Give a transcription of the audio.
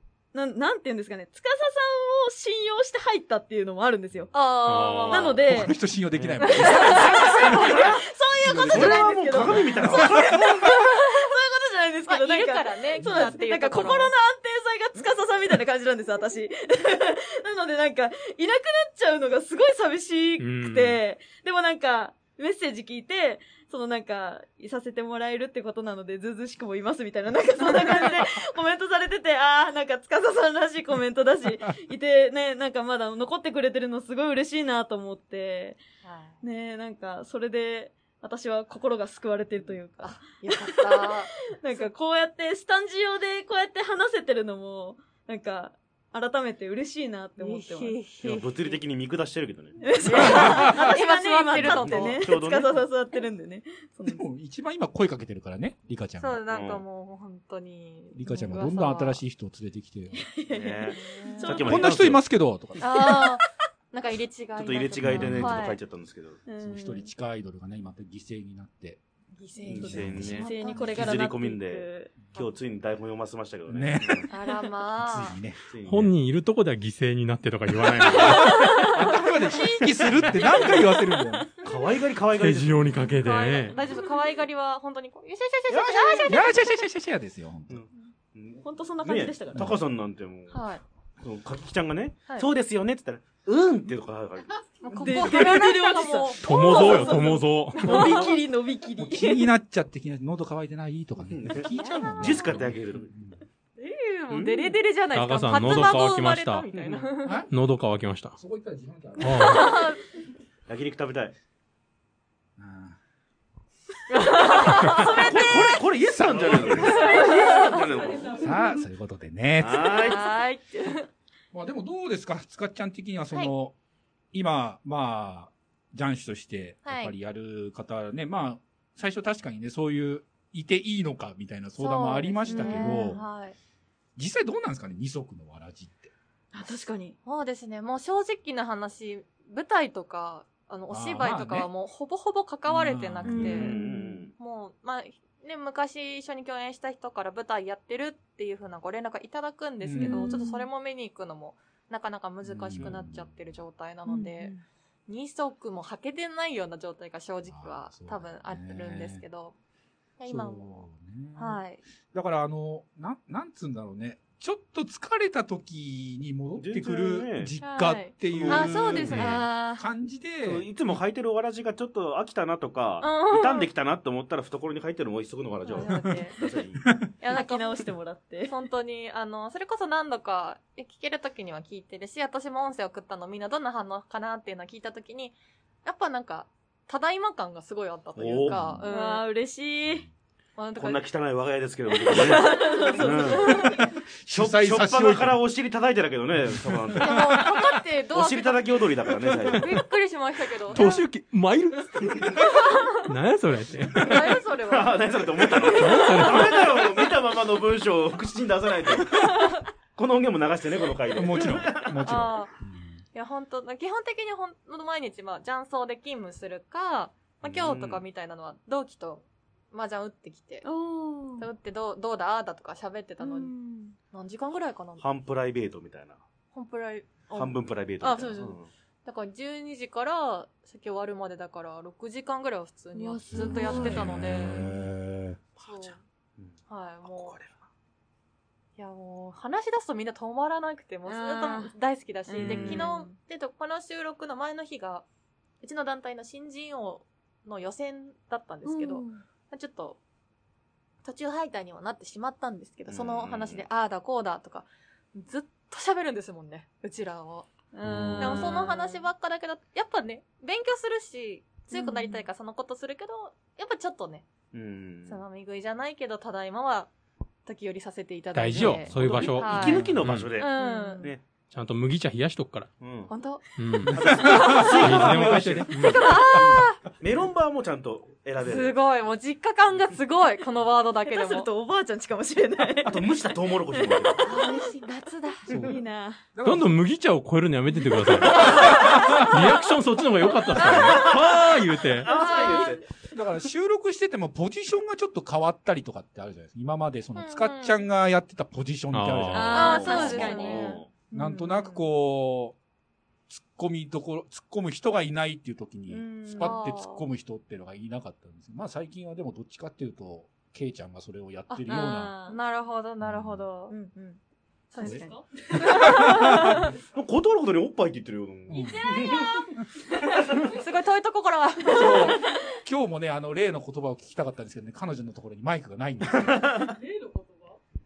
なん、なんて言うんですかね、司さんを信用して入ったっていうのもあるんですよ。あーなので、他の人信用できないもんね。そういうことじゃないんですけど。これはもう鏡みたいなそうそうそういうことじゃないんですけど、まあなんか。いるからねそう来たなんっでてす。いうなんかところも心の安定性が司さんみたいな感じなんです、私。なのでなんか、いなくなっちゃうのがすごい寂しくて、でもなんか、メッセージ聞いて、そのなんか、いさせてもらえるってことなので、ずうずうしくもいますみたいな、なんかそんな感じでコメントされてて、あー、なんか、司さんらしいコメントだし、いて、ね、なんかまだ残ってくれてるのすごい嬉しいなと思って、ねえ、なんか、それで、私は心が救われてるというか。よかった。 なんか、こうやって、スタンジオでこうやって話せてるのも、なんか、改めて嬉しいなって思ってます。今物理的に見下してるけどね。私はね、今座ってる今の立ってね、ちょうどね司さん座ってるんでね。でも一番今声かけてるからね、リカちゃんが。そう、なんかもう本当に。リカちゃんがどんどん新しい人を連れてきて。さっきもこんな人いますけど、とか。ああ、なんか入れ違い。ちょちょっと入れ違いでね、ちょっと書いちゃったんですけど。その一人地下アイドルがね、今犠牲になって。犠牲に犠牲にね。犠牲にこれから引きなっずりていく込みんで、今日ついに台本読ませましたけどね。ねあらまあ。ついにね本人いるとこでは犠牲になってとか言わないの。頭でひいきするって何回言わせるんだよ。可愛がり可愛がりです手塩にかけて可愛がねり。大丈夫、可愛がりは本当にこう、よしよしよしよしよしよしよしよしよしよよしよししよしやですよ。本当そんな感じでしたからタカさんなんてもう、はい。そのかききちゃんがねは、いそうですよねって言ったら、うんってとこあるから。もうここ、でここら辺がもう友蔵よ友蔵伸びきり伸びきり。気になっちゃって気になって、喉乾いてない とかね。聞いちゃうもんね。ジュース買ってあげる。えーもうデレデレじゃないですタか。カさん、初喉孫乾生きままれしたみたいな。。 喉乾きました。そこ行ったら自販機あるあ焼肉食べたい。これイエスさんじゃないのさ あ、そういうことでね。はーい。まあでもどうですかつかっちゃん的にはその、今、まあ、ジャン手として、はいやっぱりやる方はね、まあ、最初確かにね、そういう、いていいのかみたいな相談もありましたけど、そうですねはい。実際どうなんですかね二足のわらじって。あ確かに。そうですね。もう正直な話、舞台とか、あの、お芝居とかあまはあねもうほぼほぼ関われてなくうんうてん、もう、まあ、ね、昔一緒に共演した人から舞台やってるっていう風なご連絡いただくんですけうど、んちょっとそれも見に行くのも、なかなか難しくなっちゃってる状態なので、二足も履けてないような状態が正直は多分あるんですけど、いや今も、そうね。はい。だからあの、なん、なんつうんだろうね。ちょっと疲れた時に戻ってく全然ねる実家っていう。はいあそうですね感じで。いつも履いてるわらじがちょっと飽きたなとかうん、傷んできたなって思ったら懐に入ってるもう一足のわらじを。いや、なん書かき直してもらって。本当に、あの、それこそ何度かいや聞けるときには聞いてるし、私も音声送ったのみんなどんな反応かなっていうのは聞いたときに、やっぱなんか、ただいま感がすごいあったというか、おうーんうわあ、嬉しい。まあだか こら んな汚い我が家ですけども。し 主ょっぱ催差し置ないからお尻叩いてたけどね、サバなんてでも、パカってドおア尻叩き踊りだからね、最開初け。びっくりしましたけど。投手機、参る 何やそれって。何やそれ は。あ何それって思ったのダメだよ、見たままの文章を口に出さないと。この音源も流してね、この回で。もちろん。もちろん。あーいや、本当基本的にほん、毎日、まあ、雀荘で勤務するか、まあ、今日とかみたいなのは、同期と、麻雀打ってきて、打ってどう、どうだ、ああだとか喋ってたのに、何時間ぐらいかな半プライベートみたいな。半プライあ半分プライベートみあたそいうなそう、うんだから12時から酒終わるまでだから6時間ぐらいは普通にやっずっとやってたのでそうはいもういやもう話し出すとみんな止まらなくてもうずあっと大好きだしうんで昨日でとこの収録の前の日がうちの団体の新人王の予選だったんですけど、うんまあちょっと途中敗退にはなってしまったんですけどその話うでああだこうだとかずっと喋るんですもんねうちらを。うんでもその話ばっかだけど、やっぱね、勉強するし、強くなりたいからそのことするけど、やっぱちょっとね、うんつまみ食いじゃないけど、ただいまは、時折させていただい大て。事よ、そういう場所。はいうん。ね。ちゃんと麦茶冷やしとくから。本当うん。水分水でも返返ししててねね。メロンバーもちゃんと選べする。ごい、もう実家感がすごい、このワードだけでも。下手するとおばあちゃんちかもしれない。あと蒸したトウモロコシも。しい、夏だ。いいな。どんどん麦茶を超えるのやめてってく ださい。リアクションそっちの方が良かったっすからね。はー言うて。だから収録しててもポジションがちょっと変わったりとかってあるじゃないですか。今までその、つかっちゃんがやってたポジションってあるじゃないですか。あーあー確かにうんなんとなくこう、突っ込みどころ、突っ込む人がいないっていう時うんに、スパッて突っ込む人っていうのがいなかったんですよまあ最近はでもどっちかっていうと、ケイちゃんがそれをやってるような。あなるほど、なるほど。うんうん。そうですね。断ることにおっぱいって言ってるよ。すごい遠いとこからは。今日もね、あの、例の言葉を聞きたかったんですけどね、彼女のところにマイクがないんですよ。 例の言葉